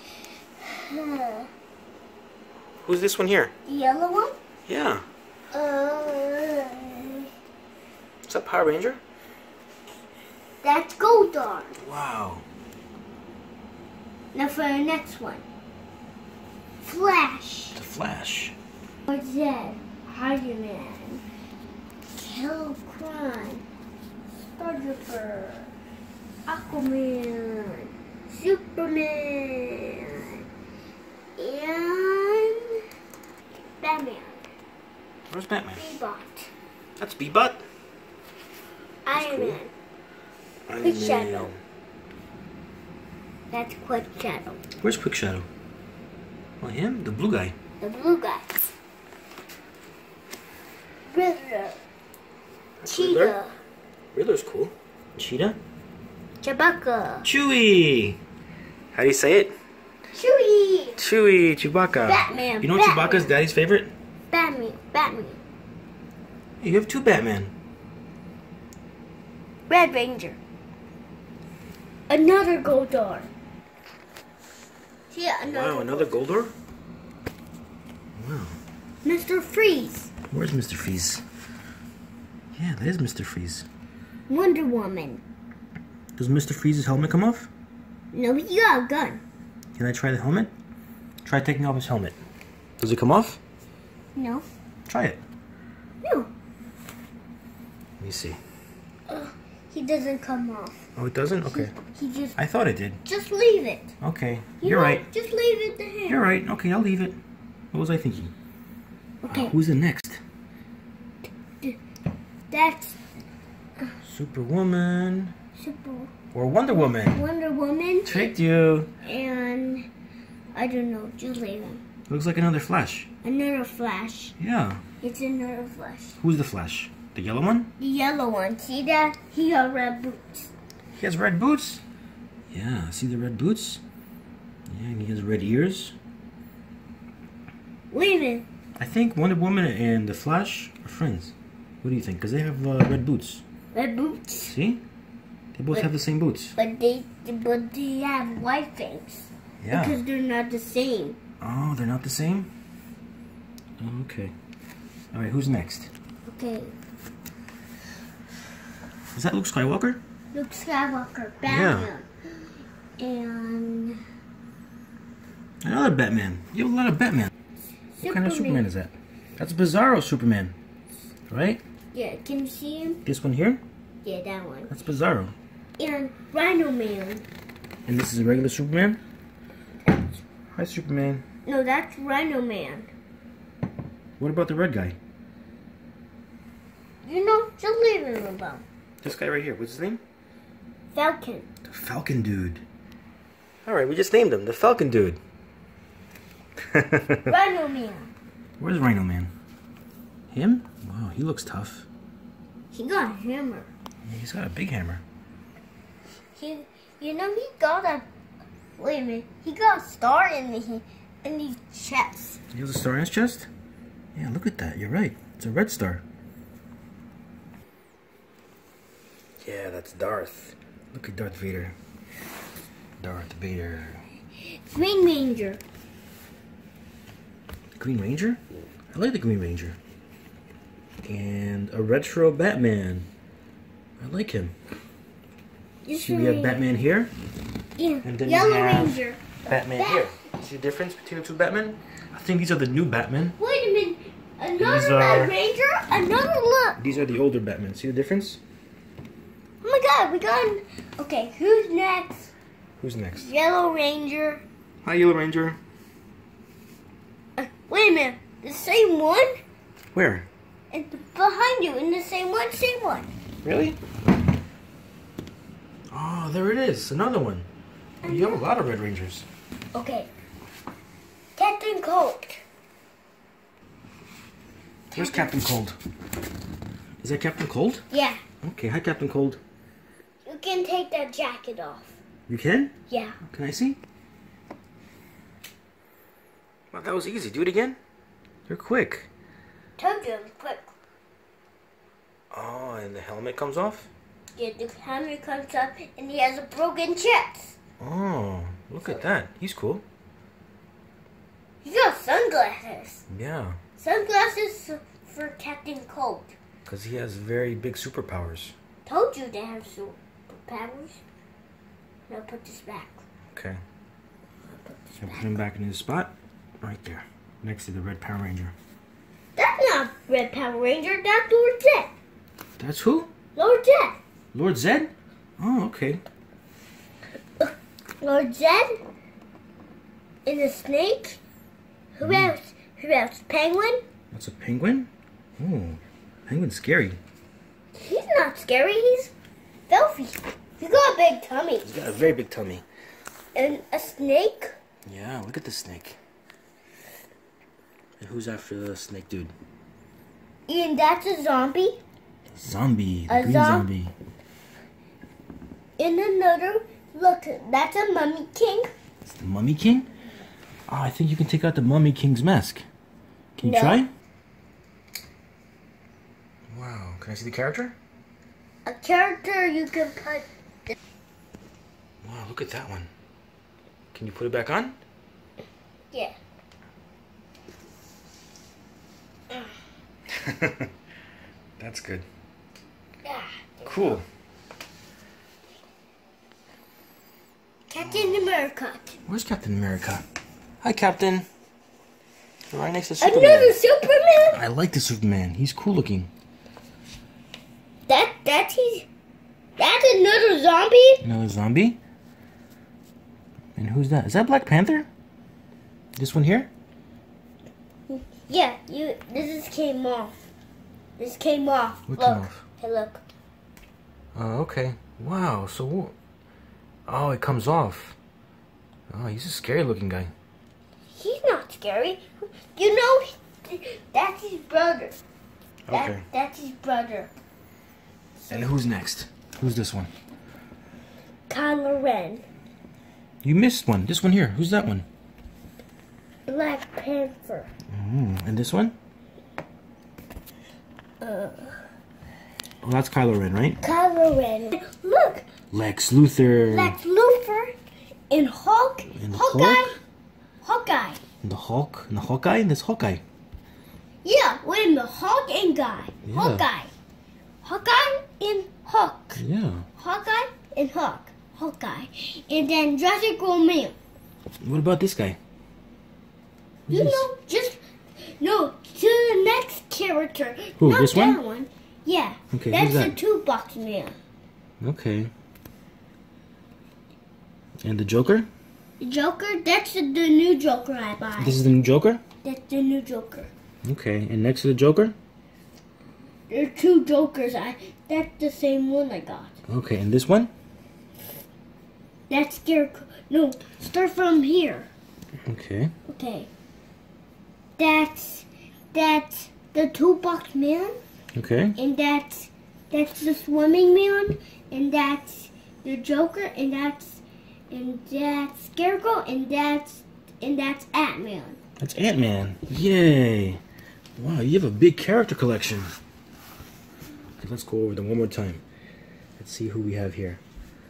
Who's this one here? The yellow one? Yeah. Uh, Is that Power Ranger? that's Goldar. Wow. Now for the next one. Flash. The Flash. What's that? Spider-Man. Kill Crime. Aquaman. Superman. And Batman. Where's Batman? Bebop. That's Bebop. Iron cool. Man. Iron Quick Shadow. That's Quick Shadow. Where's Quick Shadow? Oh, him? The blue guy. The blue guy. Riddler. Cheetah. Riddler's cool. Cheetah? Chewbacca. Chewie! How do you say it? Chewie. Chewie, Chewbacca. Batman, You know Batman. Chewbacca's daddy's favorite? Batman. Batman. You have two Batman. Red Ranger. Another Goldar. See, another. Wow, another Goldar? Wow. Mr. Freeze. Where's Mr. Freeze? Yeah, that is Mr. Freeze. Wonder Woman. Does Mr. Freeze's helmet come off? No, he got a gun. Can I try the helmet? Try taking off his helmet. Does it come off? No. Try it. No. Let me see. He doesn't come off. Oh, it doesn't? Okay. He just I thought it did. just leave it. Okay. You You're right. Just leave it to him. You're right. Okay, I'll leave it. What was I thinking? Okay. Who's the next? That's uh, Superwoman. Super Or Wonder Woman. Wonder Woman. Tricked you. And I don't know. Just leave. Looks like another Flash. Another Flash. Yeah. It's another Flash. Who's the Flash? The yellow one? The yellow one. See that? He got red boots. He has red boots. Yeah, see the red boots? Yeah, and he has red ears. Leave it. I think Wonder Woman and the Flash are friends. What do you think? Because they have uh, red boots. Red boots. See? They both But- have the same boots. But they but they have white things. Yeah. Because they're not the same. Oh, they're not the same? Okay. Alright, who's next? Okay. Is that Luke Skywalker? Luke Skywalker, Batman. And Another Batman. You have a lot of Batman. What kind of Superman is that? That's Bizarro Superman. Right? Yeah, can you see him? This one here? Yeah, that one. That's Bizarro. And Rhino Man. And this is a regular Superman? Hi, Superman. No, that's Rhino Man. What about the red guy? You know, just leave him alone. This guy right here. What's his name? Falcon. The Falcon Dude. Alright, we just named him. The Falcon Dude. Rhino Man. Where's Rhino Man? Him? Wow, he looks tough. He got a hammer. He's got a big hammer. He, you know, he got a. Wait a minute. He got a star in the in his chest. He has a star in his chest? Yeah, look at that. You're right. It's a red star. Yeah, that's Darth. Look at Darth Vader. Darth Vader. Green Ranger. Green Ranger? I like the Green Ranger. And a retro Batman. I like him. This See, we have Batman here, Yeah. and then we Yellow have- Ranger. Batman Bat- here. See the difference between the two Batmen? I think these are the new Batmen. Wait a minute. Another These are- Red Ranger? Another look. These are the older Batmen. See the difference? Oh my god, we got. an- Okay, who's next? Who's next? Yellow Ranger. Hi, Yellow Ranger. Uh, wait a minute. The same one? Where? And behind you, in the same one, same one. Really? Oh, there it is. Another one. You have a lot of Red Rangers. Okay. Captain Cold. Where's Captain Cold? Is that Captain Cold? Yeah, Okay, hi Captain Cold. you can take that jacket off. You can? Yeah. Can I see? Well, that was easy. Do it again. You're quick. Told you, quick. Oh, and the helmet comes off? Yeah, the hammer comes up and he has a broken chest. Oh, look at that. He's cool. He's got sunglasses. Yeah, Sunglasses for Captain Cold. because he has very big superpowers. Told you they have superpowers. Now put this back. Okay. Put this So put him back in his spot. Right there. Next to the red Power Ranger. That's not Red Power Ranger. That's Lord Zed. That's who? Lord Zed. Lord Zed? Oh, okay. Lord Zed. And a snake. Who Hmm. else? Who else? Penguin. That's a penguin? Oh, penguin's scary. He's not scary. He's filthy. He's got a big tummy. He's got a very big tummy. And a snake. Yeah, look at the snake. And who's after the snake dude? And that's a zombie. Zombie. The A zombie. And another. Look, that's a mummy king. It's the Mummy King? Oh, I think you can take out the Mummy King's mask. Can you No. try? Wow. Can I see the character? A character you can put. Wow, look at that one. Can you put it back on? Yeah. That's good. Ah. Cool. Captain America. Where's Captain America? Hi, Captain. Right next to Superman. Another Superman. I like the Superman. He's cool looking. That that's he's. That's another zombie. Another zombie. And who's that? Is that Black Panther? This one here? Yeah, you. This is came off. This came off. What look. came off? Hey, look. Oh, okay. Wow. So, oh, it comes off. Oh, he's a scary looking guy. He's not scary. You know, that's his brother. That, Okay. That's his brother. And who's next? Who's this one? Kylo Ren. You missed one. This one here. Who's that one? Black Panther. Mm, and this one? Uh, Oh, that's Kylo Ren, right? Kylo Ren. Look, Lex Luthor. Lex Luthor and Hulk. And Hawkeye. Hulk? Hawkeye. And the Hulk. And the Hawkeye. And this Hawkeye. Yeah, wait a minute. Hawk and Guy. Yeah. Hawkeye. Hawkeye and Hawk. Yeah. Hawkeye and Hawk. Hawkeye. And then Jurassic World Man. What about this guy? Who's You this? know, just no to the next character. Who, Not this that one? Yeah. Okay, That's the that? two box man. Okay. And the Joker? Joker, that's the, the new Joker I buy. This is the new Joker? That's the new Joker. Okay. And next to the Joker? There are two Jokers. I that's the same one I got. Okay. And this one? That's Scarecrow. No, start from here. Okay. Okay. That's that's the two box man, Okay. and that's that's the swimming man, and that's the Joker, and that's and that's Scarecrow, and that's and that's Ant Man. That's Ant Man. Yay. Wow, you have a big character collection. Okay, let's go over them one more time. Let's see who we have here.